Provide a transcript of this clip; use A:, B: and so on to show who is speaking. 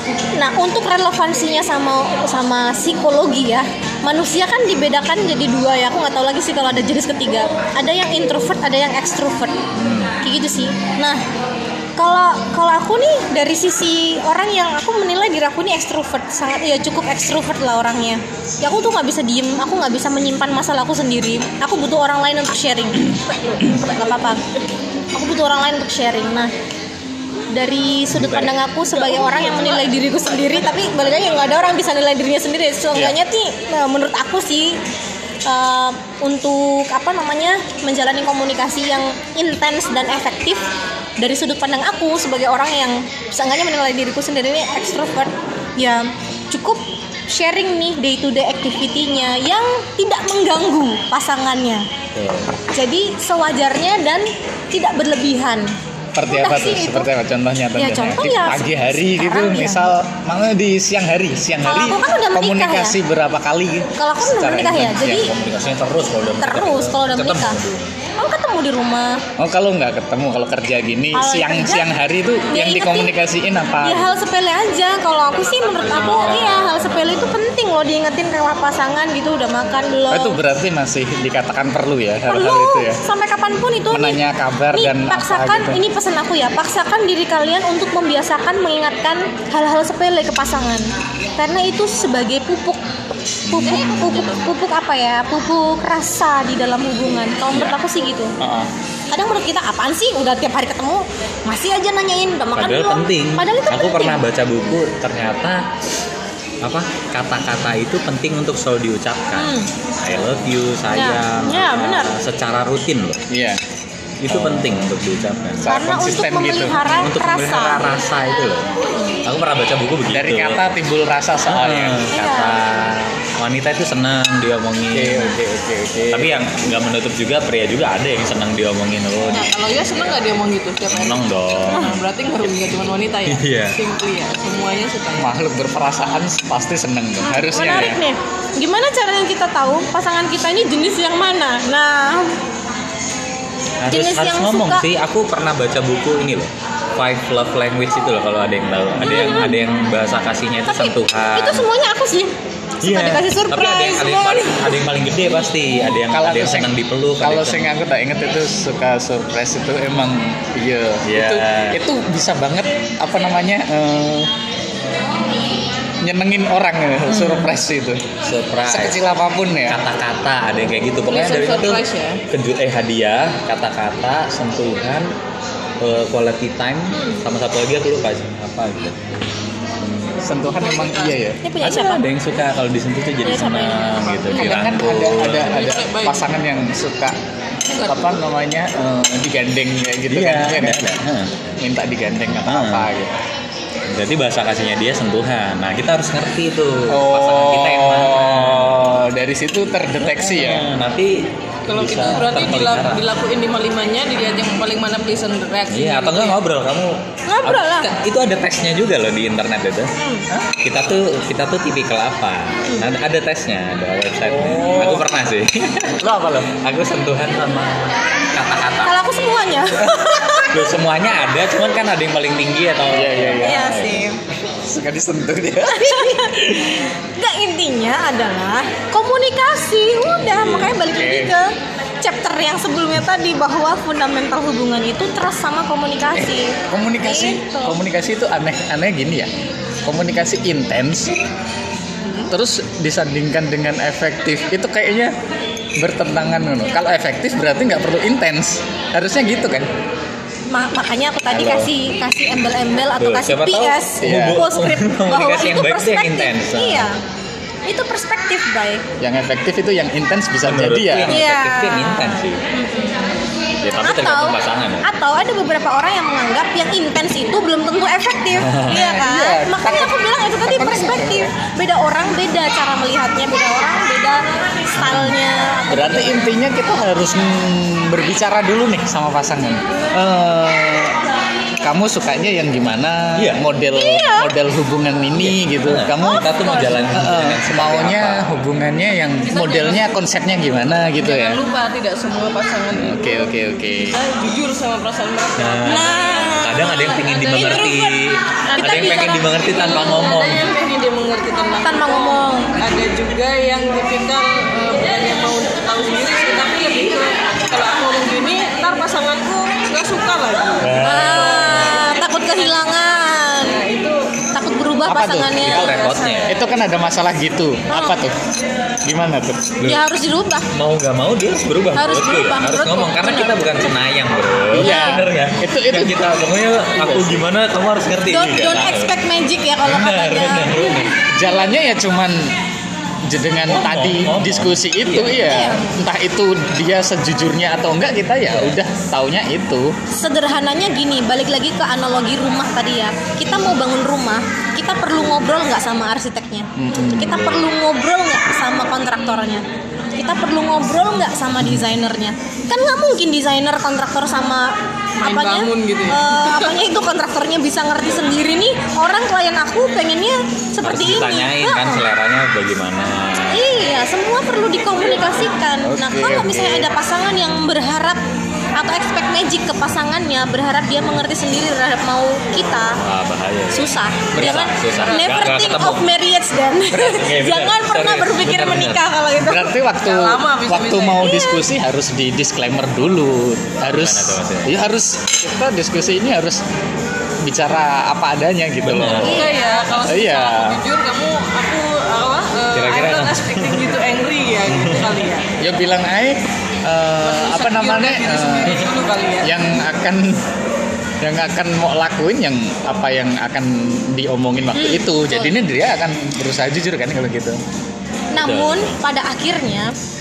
A: nah untuk relevansinya sama sama psikologi ya, manusia kan dibedakan jadi dua ya. Aku nggak tahu lagi sih kalau ada jenis ketiga. Ada yang introvert, ada yang extrovert. Kayak gitu sih. Nah, kalau kalau aku nih dari sisi orang yang aku menilai diri aku nih extrovert, sangat ya cukup extrovert lah orangnya. Ya aku tuh nggak bisa diem, aku nggak bisa menyimpan masalah aku sendiri. Aku butuh orang lain untuk sharing. Gak apa-apa. Aku butuh orang lain untuk sharing. Nah, dari sudut pandang aku sebagai orang yang menilai diriku sendiri tapi balik lagi nggak ada orang bisa nilai dirinya sendiri. Seenggaknya nih eh, menurut aku sih eh, untuk apa namanya menjalani komunikasi yang intens dan efektif dari sudut pandang aku sebagai orang yang seenggaknya menilai diriku sendiri ini extrovert ya cukup sharing nih day to day activity-nya yang tidak mengganggu pasangannya. Jadi sewajarnya dan tidak berlebihan
B: seperti
A: Udah
B: apa tuh? Seperti apa contohnya contohnya
A: contoh
B: di
A: ya.
B: Pagi hari gitu
A: ya.
B: misal mana di siang hari. Siang
A: Kalau
B: hari
A: kan udah
B: komunikasi berapa kali? Gitu
A: Kalau aku udah
B: Secara
A: menikah ya, jadi
C: Komunikasinya terus kalau udah menikah.
A: terus kalau udah menikah. Kamu ketemu di rumah.
B: oh kalau nggak ketemu kalau kerja gini
A: Kalau
B: siang
A: kerja,
B: siang hari itu
A: ya
B: yang dikomunikasiin apa
A: Ya hal sepele aja. Kalau aku sih menurut aku iya hal sepele itu penting loh diingetin ke pasangan gitu udah makan belum.
B: Oh, itu berarti masih dikatakan perlu ya
A: perlu
B: itu ya
A: sampai kapan pun itu nih.
B: menanya kabar
A: Nih,
B: dan
A: paksakan
B: apa gitu
A: ini pesan aku ya paksakan diri kalian untuk membiasakan mengingatkan hal-hal sepele ke pasangan karena itu sebagai pupuk pupuk pupuk pupuk apa ya pupuk rasa di dalam hubungan kalau menurut aku sih gitu
B: Heeh.
A: kadang menurut kita apaan sih udah tiap hari ketemu masih aja nanyain udah makan
C: Padahal
A: belum
C: penting.
A: padahal itu
C: Aku
A: penting
C: pernah baca buku ternyata apa kata-kata itu penting untuk selalu diucapkan.
A: Hmm.
C: I love you, sayang.
A: Ya,
C: apa,
A: benar.
C: Secara rutin loh.
B: iya
C: Itu penting untuk diucapkan.
A: Karena untuk
B: konsisten gitu.
A: memelihara
C: untuk
A: rasa
C: memelihara rasa itu loh. Aku pernah baca buku begitu.
B: dari kata timbul rasa soalnya
C: Ah, kata wanita itu senang diomongin.
B: oke oke oke oke
C: Tapi yang nggak menutup juga pria juga ada yang senang diomongin loh.
D: Nah, kalau ya seneng nggak dia ngomong gitu tiap hari?
C: Senang dong.
D: Nah, berarti nggak nggak cuma wanita ya?
C: Iya.
D: Simply ya, semuanya suka ya.
B: makhluk berperasaan pasti seneng dong harusnya
A: menarik
B: ya
A: nih gimana caranya kita tahu pasangan kita ini jenis yang mana nah
C: harus
A: Jenis
C: harus
A: yang
C: ngomong
A: suka-
C: sih aku pernah baca buku ini loh. Five love language itu loh kalau ada yang tahu. Ada yang ada yang bahasa kasihnya itu
A: tapi
C: sentuhan.
A: itu semuanya aku sih.
C: Iya.
A: dikasih
C: tapi ada yang,
A: surprise
C: ada yang paling ada yang paling gede pasti. Ada yang
B: kalau
C: ada yang senang dipeluk
B: kalau sing aku tak inget itu suka surprise itu emang iya.
C: Iya.
B: itu itu bisa banget apa namanya eh, nyenengin orang ya, surprise itu.
C: Surprise.
B: Sekecil apa pun ya.
C: Kata-kata ada yang kayak gitu. Pokoknya
D: Tulisan
C: dari itu
D: ya?
C: kejut eh hadiah kata-kata sentuhan eh, quality time sama satu lagi aku lupa sih apa gitu.
B: Sentuhan emang iya ya?
C: ada
A: siapa?
C: ada yang suka kalau disentuh tuh jadi senang gitu.
B: Kan
C: dirangkul
B: ada ada ada pasangan yang suka apa namanya eh, digandeng kayak gitu
C: iya
B: kan
C: ada
B: ya.
C: ada. Hah.
B: minta digandeng
C: Hmm.
B: apa gitu
C: Berarti bahasa kasihnya dia sentuhan. Nah, kita harus ngerti tuh pasangan kita yang mana.
B: oh dari situ terdeteksi ya
C: Nah, nanti
D: Kalau
C: bisa
D: itu berarti
C: terpelihara.
D: dilak- dilakuin lima limanya dilihat yang paling mana pleasant reaksinya.
C: Iya, atau
D: gitu
C: enggak
D: ya.
C: ngobrol kamu
A: ngobrol lah
C: itu ada tesnya juga loh di internet itu.
A: Hmm.
C: Kita tuh kita tuh tipikal apa? Ada, ada tesnya, ada website.
B: Oh.
C: Aku pernah sih.
B: Lo apa lo?
C: aku sentuhan sama kata-kata.
A: kalau aku semuanya
C: Loh, semuanya ada, cuman kan ada yang paling tinggi atau
B: Iya, iya, iya.
A: iya sih
B: Suka disentuh dia.
A: Nggak intinya adalah komunikasi udah makanya balik lagi
B: Oke.
A: ke chapter yang sebelumnya tadi bahwa fundamental hubungan itu trust sama komunikasi
B: komunikasi
A: Gitu.
B: komunikasi itu aneh aneh gini ya komunikasi intens terus disandingkan dengan efektif itu kayaknya bertentangan ngono. kalau efektif berarti nggak perlu intens harusnya gitu kan
A: Ma- makanya aku tadi
C: Halo.
A: kasih kasih embel-embel atau
C: Tuh,
A: kasih PS
B: Iya.
A: postscript bahwa itu perspektif
C: intens.
A: iya itu perspektif baik
B: yang efektif itu yang intens bisa
C: Menurutku
B: jadi ya
C: yang
A: Iya.
C: efektif yang intens sih. Ya, tapi
A: atau
C: tergantung pasangan ya.
A: atau ada beberapa orang yang menganggap yang intens itu belum tentu efektif. Iya kan?
B: Iya,
A: makanya aku bilang itu tadi perspektif. Beda orang beda cara melihatnya beda orang beda stylenya.
B: Berarti intinya kita harus berbicara dulu nih sama pasangan. Eh, kamu sukanya yang gimana
C: Iya.
B: model
A: Iya.
B: model hubungan ini gitu
C: Nah,
B: kamu
C: kita tuh mau jalan
B: Eh, eh, maunya hubungannya yang modelnya konsepnya gimana gitu ya
D: Jangan lupa tidak semua pasangan
B: oke oke oke
D: bisa jujur sama perasaan mereka.
A: Nah.
C: kadang ada yang pengen dimengerti, ada
A: Kita
C: yang pengen dimengerti tanpa ngomong.
D: Ada yang pengen dia mengerti tentang
A: tanpa ngomong
B: tuh?
A: pasangannya
C: Itu repotnya.
B: itu kan ada masalah gitu apa tuh gimana tuh
A: ya harus dirubah
C: Mau gak mau dia harus berubah.
A: Harus
C: ya.
A: berubah,
C: harus
A: menurutku.
C: ngomong karena kita bukan senayang bro.
B: Iya.
C: bener ya.
B: Itu- itu-
C: Yang kita pokoknya aku gimana kamu harus ngerti.
A: don't,
C: Iya,
A: don't expect magic ya kalau katanya
C: bener, bener.
B: jalannya ya cuman dengan
C: Ngomong,
B: tadi
C: ngomong.
B: diskusi itu
C: Iya.
B: ya entah itu dia sejujurnya atau enggak kita ya udah taunya itu
A: sederhananya gini balik lagi ke analogi rumah tadi ya kita mau bangun rumah kita perlu ngobrol nggak sama arsiteknya
B: Mm-mm.
A: kita perlu ngobrol nggak sama kontraktornya kita perlu ngobrol nggak sama desainernya kan nggak mungkin desainer kontraktor sama
D: Main
A: apanya
D: bangun gitu ya.
A: eh, apanya itu kontraktornya bisa ngerti sendiri nih orang klien aku pengennya
C: Harus
A: seperti ini
C: ditanyain kan
A: Heeh.
C: seleranya bagaimana.
A: Iya, semua perlu dikomunikasikan. nah,
B: Oke,
A: kalau
B: oke.
A: misalnya ada pasangan yang berharap atau expect magic ke pasangannya, berharap dia mengerti sendiri terhadap mau kita,
C: Wah bahaya.
A: susah.
C: Susah,
A: Jangan
C: susah.
A: never
C: nggak
A: think
C: ketemu.
A: of marriage dan
C: bener.
A: jangan pernah
C: Sorry.
A: berpikir
C: Bener, bener.
A: menikah kalau gitu.
B: berarti waktu
D: lama bisa-bisa
B: waktu
D: ya.
B: mau diskusi harus di disclaimer dulu harus
C: tuh
B: ya harus kita diskusi ini harus bicara apa adanya gitu
C: Bener.
B: loh
D: enggak ya kalau
B: Iya.
D: secara aku jujur kamu aku apa eh,
C: Kira-kira
D: I'm not
C: apa?
D: expecting you to angry ya gitu kali ya
B: ya bilang aja eh, apa namanya
D: ya
B: yang akan yang akan mau lakuin yang apa yang akan diomongin waktu
A: Hmm,
B: itu jadi ini dia akan berusaha jujur kan kalau gitu
A: Namun pada akhirnya